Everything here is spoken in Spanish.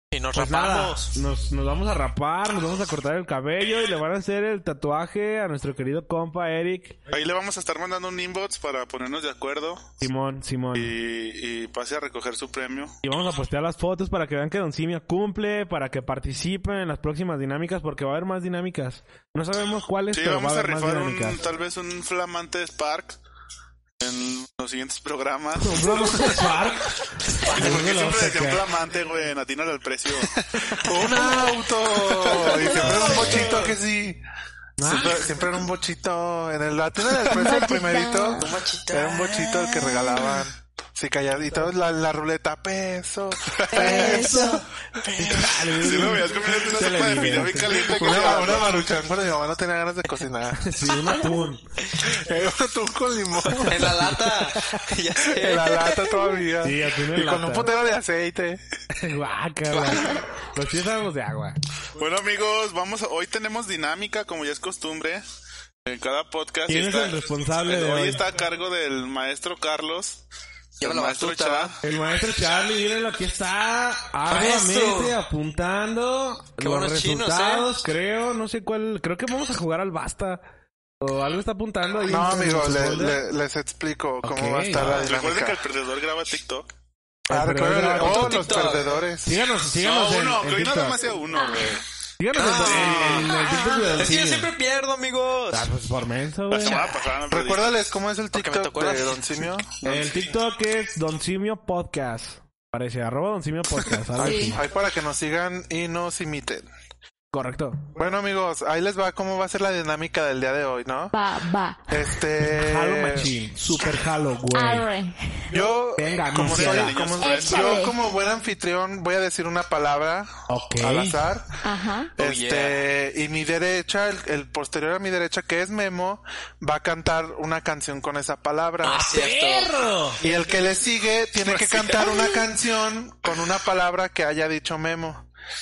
Y nos pues nada, rapamos. nos, nos vamos a rapar, nos vamos a cortar el cabello y le van a hacer el tatuaje a nuestro querido compa Eric Ahí le vamos a estar mandando un inbox para ponernos de acuerdo Simón, Simón. y, y pase a recoger su premio. Y vamos a postear las fotos para que vean que Don Simio cumple, para que participen en las próximas dinámicas, porque va a haber más dinámicas. No sabemos cuáles, Sí, pero va vamos a a haber más rifar un, dinámicas. tal vez un flamante Spark en los siguientes programas. ¿de ¿Por dónde qué lo siempre vas a decía un sacar? flamante, güey? En Atínale al precio. ¡Un auto! Y siempre era un bochito que sí. Siempre, siempre era un bochito. En el latino del precio el primerito era un bochito el que regalaban. Sí, callado. Y todo la, la ruleta, peso, peso. Si no, veías comiendo una sopa de fideo bien caliente. que Una, llevaba- una maruchan, pero mi mamá no tenía ganas de cocinar. Sí, un atún. Era un atún con limón. En la lata. ya sé. En la lata todavía. Sí, atún en y con lata. un potero de aceite. Guácala. Los pies sabemos de agua. Bueno, amigos, vamos. a- hoy tenemos dinámica, como ya es costumbre. En cada podcast. ¿Quién Y es el responsable de hoy? hoy? está a cargo del maestro Carlos. Lleva el la maestro batuta, Chava. ¿va? El maestro Charlie, mírenlo, aquí está arduamente Maestro. apuntando Qué los buenos ¿eh? chinos, resultados, creo, no sé cuál, creo que vamos a jugar al basta. O algo está apuntando ahí. No, en- amigo, en su le- folder. Ah, le- les explico cómo Ok. Ah, va a estar la Recuerden que dinámica. el perdedor graba TikTok. Ah, recuerden, Perdón, oh, TikTok. los perdedores. Síganos, No, Ah. síganos en, uno, en que hoy nada TikTok. más sea uno, güey. Síganos en, en- en el TikTok de Es que yo Doncini. siempre pierdo, amigos. Ah, pues por menso, La güey. semana pasada me perdí. Recuérdales cómo es el Porque me TikTok tocó de la- Don Simio. El TikTok es Don Simio Podcast. Parece, arroba Don Simio Podcast. algo Sí. así. Ahí para que nos sigan y nos imiten. Correcto. Bueno, amigos, ahí les va cómo va a ser la dinámica del día de hoy, ¿no? Va, va. Este. Halo Machín. Super Halo, güey. Arre. Yo, Venga, como, anunciala. soy- como- Échale. yo como buen anfitrión, voy a decir una palabra Ok. al azar. Ajá. Oh, este, y mi derecha, el, el posterior a mi derecha, que es Memo, va a cantar una canción con esa palabra. No es Ah, cierto. Y el que le sigue tiene que cantar una canción con una palabra que haya dicho Memo.